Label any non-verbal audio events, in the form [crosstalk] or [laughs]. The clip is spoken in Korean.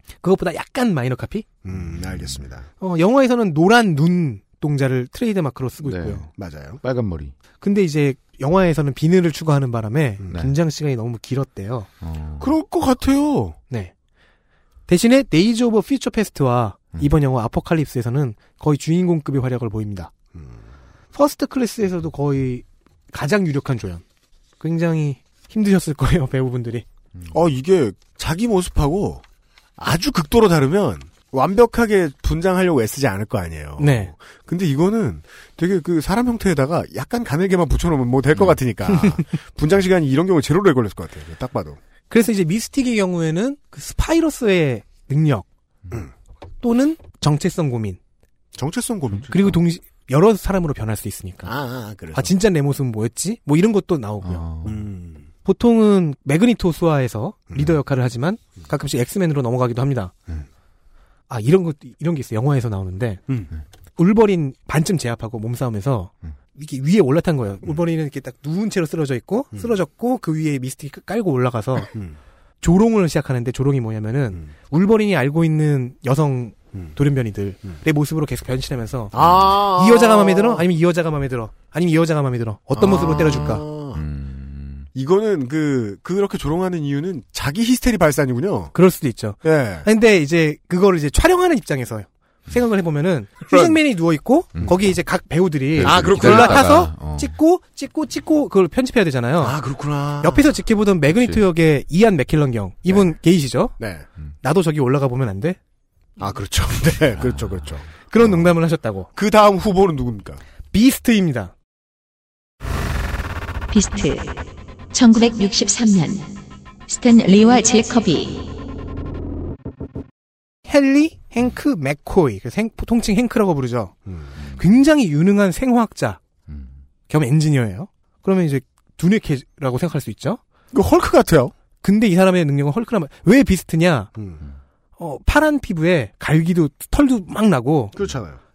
그것보다 약간 마이너 카피? 음, 알겠습니다. 어, 영화에서는 노란 눈 동자를 트레이드 마크로 쓰고 있고요. 맞아요. 빨간 머리. 근데 이제 영화에서는 비늘을 추가하는 바람에 네. 분장 시간이 너무 길었대요. 어. 그럴 것 같아요. 네. 대신에 데이즈 오브 퓨처 페스트와 이번 영화 아포칼립스에서는 거의 주인공급의 활약을 보입니다. 퍼스트 클래스에서도 거의 가장 유력한 조연. 굉장히 힘드셨을 거예요, [laughs] 배우분들이. 어, 이게 자기 모습하고 아주 극도로 다르면 완벽하게 분장하려고 애쓰지 않을 거 아니에요. 네. 근데 이거는 되게 그 사람 형태에다가 약간 가늘게만 붙여놓으면 뭐 될 것 [laughs] 같으니까 분장 시간이 이런 경우 제로로 에 걸렸을 것 같아요. 딱 봐도. 그래서 이제 미스틱의 경우에는 그 스파이러스의 능력 또는 정체성 고민. 정체성 고민. 그리고 동시 여러 사람으로 변할 수 있으니까. 아, 그래서. 아 진짜 내 모습은 뭐였지? 뭐 이런 것도 나오고요. 어. 음. 보통은 매그니토 수화에서 리더 역할을 하지만 가끔씩 엑스맨으로 넘어가기도 합니다. 아 이런 것 이런 게 있어 요 영화에서 나오는데 울버린 반쯤 제압하고 몸싸움에서 이게 위에 올라탄 거예요. 울버린은 이렇게 딱 누운 채로 쓰러져 있고 쓰러졌고 그 위에 미스틱이 깔고 올라가서 조롱을 시작하는데 조롱이 뭐냐면은 울버린이 알고 있는 여성 돌연변이들의 모습으로 계속 변신하면서 아. 이 여자가 마음에 들어? 아니면 이 여자가 마음에 들어? 아니면 이 여자가 마음에 들어? 어떤 모습으로 아. 때려줄까? 음. 이거는 그 그렇게 조롱하는 이유는 자기 히스테리 발산이군요. 그럴 수도 있죠. 예. 근데 이제 그거를 이제 촬영하는 입장에서 생각을 해보면은 휴잭맨이 누워 있고 거기에 이제 각 배우들이 아, 그렇구나. 올라타서 기다리다가, 음. 어. 찍고 찍고 찍고 그걸 편집해야 되잖아요. 아 그렇구나. 옆에서 지켜보던 매그니트 그치. 역의 이안 맥킬런 경 이분 게이시죠. 네. 나도 저기 올라가 보면 안 돼? 아 그렇죠. [laughs] 네, 그렇죠, 그렇죠. 그런 농담을 하셨다고. 그 다음 후보는 누굽니까? 비스트입니다. 비스트. 1963년 스탠 리와 제커비. 헨리 행크 맥코이 그래서 행- 통칭 행크라고 부르죠. 음. 굉장히 유능한 생화학자 겸 엔지니어예요. 그러면 이제 두뇌캐라고 생각할 수 있죠. 그 헐크 같아요. 근데 이 사람의 능력은 헐크라면 왜 비스트냐? 어, 파란 피부에 갈기도 털도 막 나고 그렇잖아요.